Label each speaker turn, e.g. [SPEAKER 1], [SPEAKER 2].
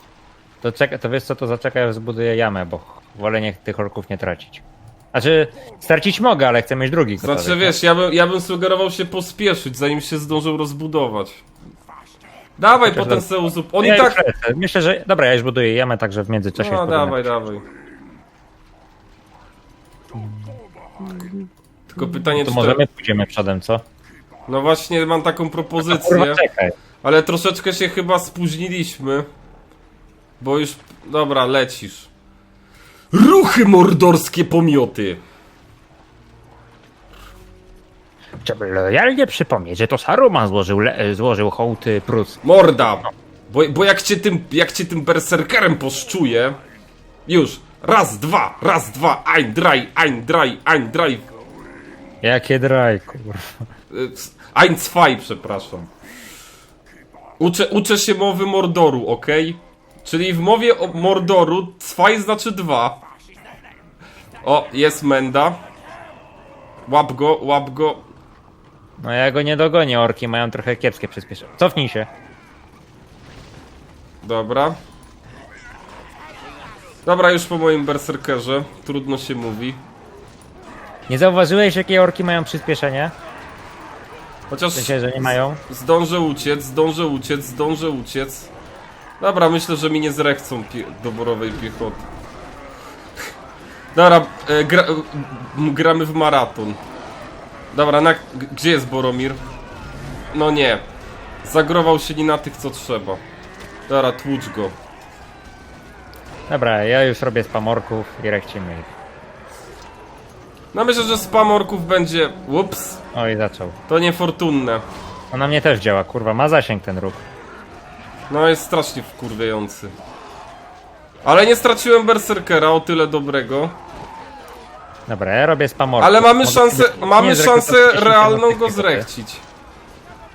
[SPEAKER 1] To, czeka, to wiesz co, to zaczekaj, aż zbuduję jamę, bo wolę niech tych orków nie tracić. Znaczy, stracić mogę, ale chcę mieć drugi gotowy.
[SPEAKER 2] Znaczy wiesz, ja bym, ja bym sugerował się pospieszyć, zanim się zdążył rozbudować. Dawaj
[SPEAKER 1] Chociaż
[SPEAKER 2] potem
[SPEAKER 1] raz-
[SPEAKER 2] se uzup... On
[SPEAKER 1] ja
[SPEAKER 2] i tak...
[SPEAKER 1] lecę. Myślę, że... Dobra, ja już buduję jamę, także w międzyczasie...
[SPEAKER 2] No dawaj, dawaj. Tylko pytanie,
[SPEAKER 1] To
[SPEAKER 2] czy
[SPEAKER 1] może my pójdziemy przodem, co?
[SPEAKER 2] No właśnie, mam taką
[SPEAKER 1] Kurwa,
[SPEAKER 2] propozycję,
[SPEAKER 1] czekaj.
[SPEAKER 2] ale troszeczkę się chyba spóźniliśmy. Bo już... Dobra, lecisz. Ruchy mordorskie pomioty!
[SPEAKER 1] Trzeba lojalnie przypomnieć, że to Saruman złożył, le- złożył hołd y, Prus.
[SPEAKER 2] Morda! Bo, bo jak cię tym, jak cię tym berserkerem poszczuję... Już! Raz, dwa, raz, dwa, ein, drei, ein, drei, ein, drei,
[SPEAKER 1] Jakie draj, kurwa.
[SPEAKER 2] y, ein, zwei, przepraszam. Uczę, uczę się mowy Mordoru, ok? Czyli w mowie o Mordoru zwei znaczy dwa. O, jest Menda. Łap go, łap go.
[SPEAKER 1] No ja go nie dogonię, orki mają trochę kiepskie przyspieszenie. Cofnij się.
[SPEAKER 2] Dobra. Dobra, już po moim berserkerze. Trudno się mówi.
[SPEAKER 1] Nie zauważyłeś, jakie orki mają przyspieszenie?
[SPEAKER 2] Chociaż
[SPEAKER 1] sensie, że nie mają?
[SPEAKER 2] zdążę uciec, zdążę uciec, zdążę uciec. Dobra, myślę, że mi nie zrechcą pie doborowej piechoty. Dobra, e, gra gramy w maraton. Dobra, na, gdzie jest Boromir? No nie. Zagrował się nie na tych, co trzeba. Dobra, tłucz go.
[SPEAKER 1] Dobra, ja już robię spam orków i rechcimy ich.
[SPEAKER 2] No myślę, że spam orków będzie... Ups,
[SPEAKER 1] Oj, zaczął.
[SPEAKER 2] to niefortunne.
[SPEAKER 1] On na mnie też działa, kurwa, ma zasięg ten róg.
[SPEAKER 2] No jest strasznie wkurwiający. Ale nie straciłem berserkera, o tyle dobrego.
[SPEAKER 1] Dobra, ja robię spam orków.
[SPEAKER 2] Ale mamy szansę, mamy szansę realną go zrechcić.